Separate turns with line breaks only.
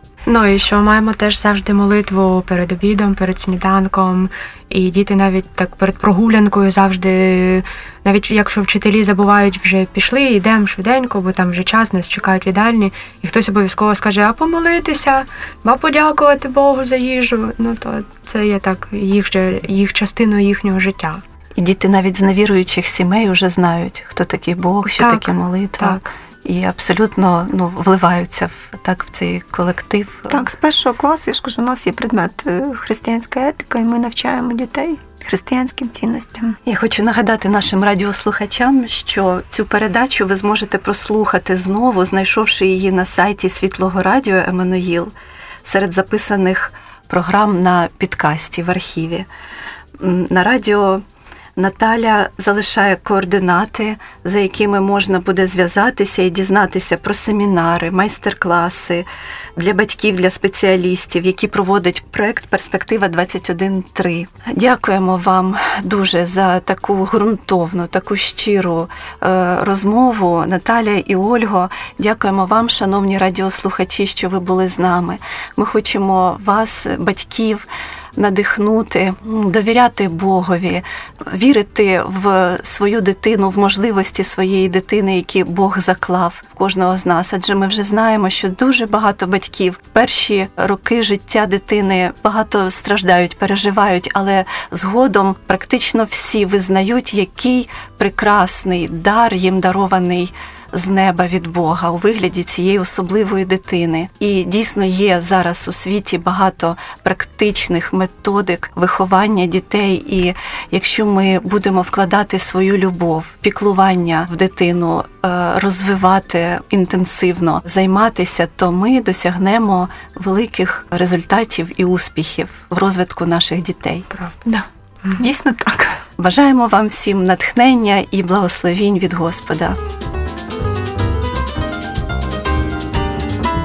Ну і що маємо теж завжди молитву перед обідом, перед сніданком. І діти навіть так перед прогулянкою завжди, навіть якщо вчителі забувають, вже пішли, йдемо швиденько, бо там вже час, нас чекають в їдальні, і хтось обов'язково скаже, а помолитися, а подякувати Богу за їжу. Ну то це є так їх їх частиною їхнього життя.
І діти навіть з невіруючих сімей вже знають, хто такий Бог, що
Так,
таке молитва.
Так.
І абсолютно ну, вливаються в так в цей колектив.
Так, з першого класу я ж кажу, у нас є предмет е, християнська етика, і ми навчаємо дітей християнським цінностям.
Я хочу нагадати нашим радіослухачам, що цю передачу ви зможете прослухати знову, знайшовши її на сайті Світлого Радіо Еммануїл серед записаних програм на підкасті в архіві. На радіо Наталя залишає координати, за якими можна буде зв'язатися і дізнатися про семінари, майстер-класи для батьків, для спеціалістів, які проводить проект Перспектива 21.3. Дякуємо вам дуже за таку ґрунтовну, таку щиру е, розмову, Наталя і Ольго. Дякуємо вам, шановні радіослухачі, що ви були з нами. Ми хочемо вас, батьків надихнути, довіряти Богові, вірити в свою дитину, в можливості своєї дитини, які Бог заклав в кожного з нас. Адже ми вже знаємо, що дуже багато батьків в перші роки життя дитини багато страждають, переживають, але згодом практично всі визнають, який прекрасний дар їм дарований з неба від Бога у вигляді цієї особливої дитини. І дійсно є зараз у світі багато практичних методик виховання дітей. І якщо ми будемо вкладати свою любов, піклування в дитину, е, розвивати інтенсивно, займатися, то ми досягнемо великих результатів і успіхів в розвитку наших дітей.
Правда.
Дійсно так.
Бажаємо вам всім натхнення і благословінь від Господа.